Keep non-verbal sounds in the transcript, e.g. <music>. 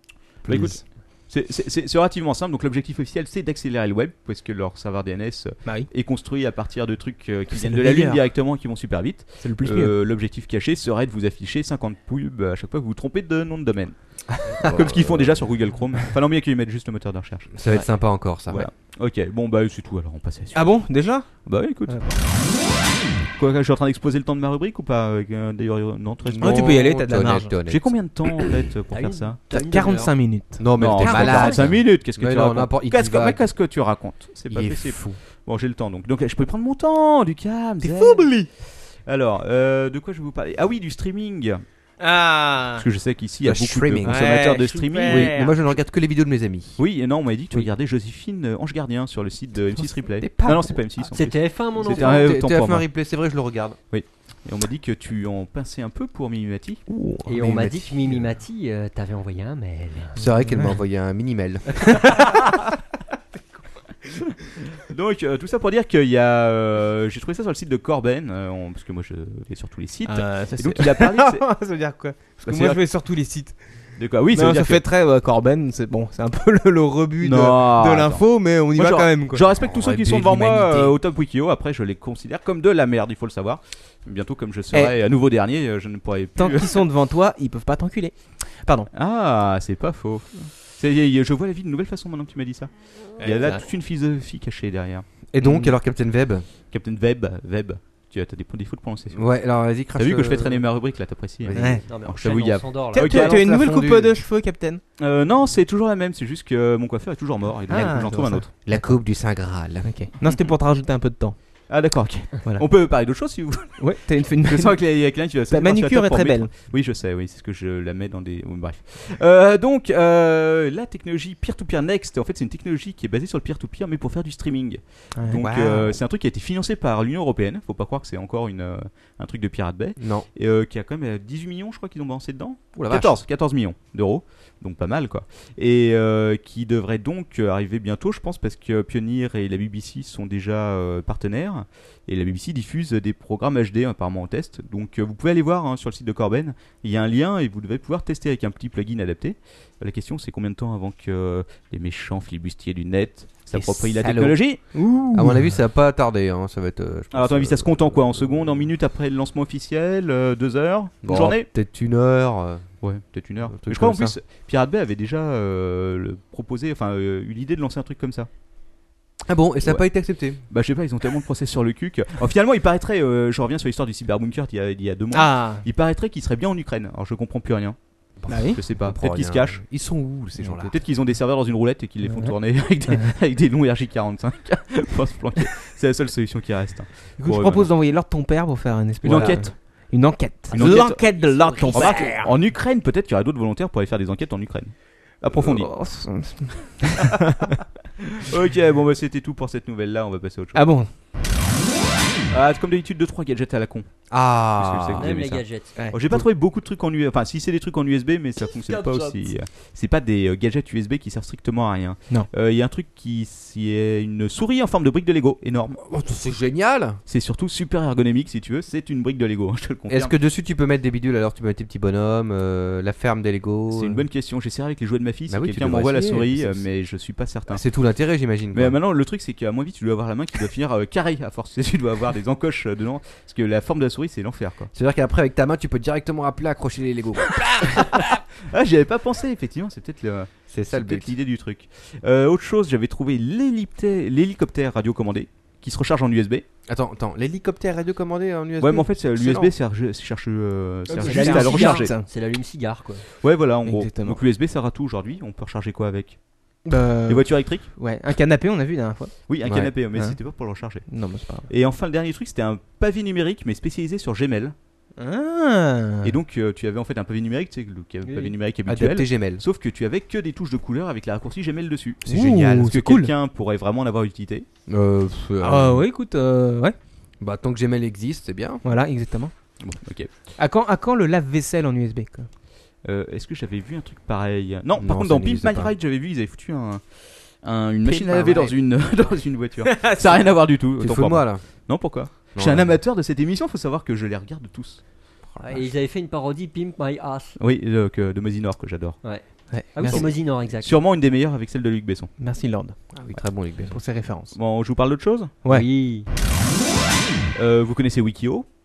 Bah, écoute, c'est- c'est c'est- c'est relativement simple. Donc l'objectif officiel, c'est d'accélérer le web, parce que leur serveur DNS Marie, euh, est construit à partir de trucs euh, qui C'est viennent le de la lune meilleur. directement, qui vont super vite. c'est le plus Euh, L'objectif caché serait de vous afficher 50 pubs à chaque fois que vous vous trompez de nom de domaine. Comme ce qu'ils font déjà sur Google Chrome. Enfin, non, mieux qu'ils mettent juste le moteur de recherche. Ça va être sympa encore, ça. Voilà. Ok, bon, bah, c'est tout, alors on passe à la suite. Ah bon, déjà Bah, oui, écoute. Ouais. Quoi, je suis en train d'exposer le temps de ma rubrique ou pas euh, D'ailleurs, non, Ah, tu restes- Non, tu peux y aller, t'as de t'es la honnête, marge. t'es honnête. J'ai combien de temps en fait pour Ah faire oui. ça T'as 45 minutes. Non, Oh, mais Non, t'es c'est pas malade. 45 minutes, qu'est-ce que Mais tu non, n'importe- racontes il qu'est-ce que, va- mais qu'est-ce que tu racontes C'est Il pas est possible. fou. Bon, j'ai le temps donc. Donc je peux prendre mon temps, du calme. zen. Alors, euh, de quoi je vais vous parler Ah oui, du streaming. Ah Parce que je sais qu'ici il y a Le beaucoup streaming. de consommateurs Ouais, de super. streaming. Oui, Ouais. mais moi je ne regarde que les vidéos de mes amis. Oui, et non, on m'a dit que tu Oui. regardais Joséphine euh, Ange Gardien sur le site de M6 Replay. t'es pas Ah non, c'est pas M6. en C'était F1, mon C'était enfant. un rêve T'es- autant t'es à pour fin moi. replay, c'est vrai, je le regarde. plus. Et on m'a dit que tu en pinçais un peu pour Mimimati. Et on m'a dit que Mimi Mati euh, t'avais envoyé un mail. C'est vrai qu'elle m'a envoyé un mini-mail. Donc euh, tout ça pour dire qu'il y a, euh, j'ai trouvé ça sur le site de Corben, euh, on- parce que moi je vais sur tous les sites. Ah, ça, et c'est- donc il a parlé de ces- <laughs> ça veut dire quoi Parce Bah, c'est que moi vrai. je vais sur tous les sites. de quoi Oui, ça Non, veut dire fait très euh, Corben, c'est bon, c'est un peu le, le rebut de, Non, de attends. l'info, mais on y Moi, va quand même quoi. Je respecte tous On ceux qui aurait sont dû devant moi l'humanité. euh, au top Wikio. Après, je les considère comme de la merde, il faut le savoir. Bientôt, comme je serai à nouveau dernier, euh, je ne pourrai plus. Eh. Tant qu'ils sont devant toi, ils peuvent pas t'enculer. Pardon. Ah, c'est pas faux. Ça y est, Je vois la vie de nouvelle façon maintenant que tu m'as dit ça. Il y a là toute une philosophie cachée derrière. Et donc, alors Captain Web Captain Web, Web, tu as t'as des défauts de prononciation. Ouais, alors vas-y, T'as crache. vu que je fais euh, traîner ma rubrique là, t'apprécies. hein. Vas-y. Ouais. Non, mais Alors, je enchaîne, t'avoue, il y a- on s'endort, là. Tiens, Ok, tu as- alors, tu as une ça a nouvelle fondu. coupe de cheveux, Captain. Euh, non, c'est toujours la même, c'est juste que mon coiffeur est toujours mort. Il Ah, faut que j'en trouve un c'est autre. La coupe du Saint Graal. Ok. Non, c'était pour te rajouter un peu de temps. Ah, d'accord, ok. Voilà. On peut parler d'autre chose si vous voulez. Ouais, t'as une, une Je <laughs> sens qu'il y a quelqu'un qui va se Ta mettre sur la Bah, manucure table est pour très mettre- belle. Oui, je sais, oui, c'est ce que je la mets dans des. oui, bref. Euh, donc, euh, la technologie Peer-to-Peer Next, en fait, c'est une technologie qui est basée sur le peer-to-peer, mais pour faire du streaming. Ah, Donc, euh, c'est un truc qui a été financé par l'Union Européenne. Faut pas croire que c'est encore une, euh, un truc de Pirate Bay. Non. Et euh, qui a quand même euh, 18 millions, je crois, qu'ils ont balancé dedans. Ouh la vache. 14, 14 millions d'euros. Donc, pas mal, quoi. Et euh, qui devrait donc euh, arriver bientôt, je pense, parce que Pioneer et la BBC sont déjà euh, partenaires. Et la BBC diffuse des programmes HD, apparemment, en test. Donc, euh, vous pouvez aller voir hein, sur le site de Corben. Il y a un lien et vous devez pouvoir tester avec un petit plugin adapté. Euh, La question, c'est combien de temps avant que euh, les méchants flibustiers du net s'approprient la salauds. technologie À mon avis, ça va pas tarder. Hein. Ça va être. euh, je pense, alors, à ton avis, ça euh, se compte en quoi En secondes, en minutes après le lancement officiel euh, Deux heures bon, Une journée Peut-être une heure. euh, Ouais, peut-être une heure. Un truc Mais je crois en comme plus, Pirate Bay avait déjà euh, le- proposé, enfin, euh, eu l'idée de lancer un truc comme ça. Ah bon, et ça n'a Ouais. pas été accepté. Bah, je sais pas, ils ont tellement de procès sur le cul que. Alors, finalement, il paraîtrait, euh, je reviens sur l'histoire du cyberbunker d'il y a- d'il y a deux mois. Ah Il paraîtrait qu'il serait bien en Ukraine. Alors, je comprends plus rien. Bah oui. Je sais pas. comprend Peut-être qu'ils se rien. cachent. Ils sont où ces gens-là Peut-être qu'ils ont des serveurs dans une roulette et qu'ils les font Ouais. tourner avec des, avec des longs RJ45 <laughs> pour se planquer. C'est la seule solution qui reste. hein. Écoute, Ouais, je propose d'envoyer l'ordre de ton père pour faire une espèce Une de- enquête. Une enquête. Une enquête. L'enquête de l'ordre de ton Remarque, père. en Ukraine, peut-être qu'il y aurait d'autres volontaires pour aller faire des enquêtes en Ukraine. Approfondies. Euh, oh, Ok, bon, bah, c'était tout pour cette nouvelle-là. On va passer à autre chose. Ah bon Ah, c'est comme d'habitude, 2-3 gadgets à la con. Qu'est-ce que c'est Ah que On vous aime aimez les ça gadgets. Oh, J'ai pas trouvé beaucoup de trucs en USB. Enfin, si c'est des trucs en USB, mais ça fonctionne pas aussi. C'est pas des euh, gadgets USB qui servent strictement à rien. Non. Euh, Il y a un truc qui qui est une souris en forme de brique de Lego, énorme. Oh, C'est génial C'est surtout super ergonomique si tu veux. C'est une brique de Lego, <laughs> hein, je te le confirme. Est-ce que dessus tu peux mettre des bidules alors tu peux mettre tes petits bonhommes, euh, la ferme des Legos c'est une euh, bonne question. J'ai serré avec les jouets de ma fille. Bah si oui, tu quelqu'un devrais m'envoie la essayer, souris, c'est- euh, mais je suis pas certain. Ah, C'est tout l'intérêt, j'imagine. Mais quoi. euh, maintenant, le truc, c'est qu'à mon avis, tu dois avoir la main qui doit finir euh, carrée à force. <laughs> Tu dois avoir des encoches euh, dedans. Parce que la forme de la souris, c'est l'enfer, quoi. C'est-à-dire qu'après, avec ta main, tu peux directement appeler, accrocher les Legos. Ah, j'y avais pas pensé, effectivement. C'est peut-être le. C'est ça C'est le peut-être but. l'idée du truc. Euh, autre chose, j'avais trouvé l'héliptère- l'hélicoptère radiocommandé qui se recharge en USB. Attends, attends, l'hélicoptère radiocommandé en USB Ouais, mais en fait, c'est- Excellent. l'USB sert, ju- cherche, euh, sert Ah, juste c'est à le la recharger. cigare. C'est l'allume-cigare, quoi. Ouais, voilà, en gros. Exactement. Donc l'USB sert à tout aujourd'hui. On peut recharger quoi avec Euh, Les voitures électriques Ouais, un canapé, on a vu la dernière fois. Oui, un Ouais. canapé, mais Hein. c'était pas pour le recharger. Non, mais c'est pas grave. Et enfin, le dernier truc, c'était un pavé numérique, mais spécialisé sur Gmail. Ah Et donc, euh, tu avais en fait un pavé numérique, tu sais, le ca- Oui. pavé numérique habituel. Adapté Gmail. Sauf que tu avais que des touches de couleur avec la raccourci Gmail dessus. C'est génial. Est-ce que c'est cool. quelqu'un pourrait vraiment en avoir utilité Euh, pff, euh, Ah ouais, écoute, euh, ouais, Bah, tant que Gmail existe, c'est bien. voilà, exactement. Bon, ok. À quand, à quand le lave-vaisselle en USB quoi Euh, Est-ce que j'avais vu un truc pareil Non, Non, par contre, ça dans Pimp n'existe My pas. Ride, j'avais vu, ils avaient foutu un, un- une Pimp machine à My laver dans Ride. une, <laughs> dans une <laughs> voiture. ça n'a rien à voir du tout. Tu te autant fous de pour moi là Non, pourquoi Je Non, suis un là. amateur de cette émission, faut savoir que je les regarde tous. Oh Et ils avaient fait une parodie Pimp My Ass. Oui, euh, que- de Mosinor, que j'adore. Ouais, Ah oui, merci, c'est Mosinor, exact. Sûrement une des meilleures avec celle de Luc Besson. merci Lord Ah oui, très bon, les gars. pour ces références. Bon, je vous parle d'autre chose Ouais. Oui. Euh, Vous connaissez Wikio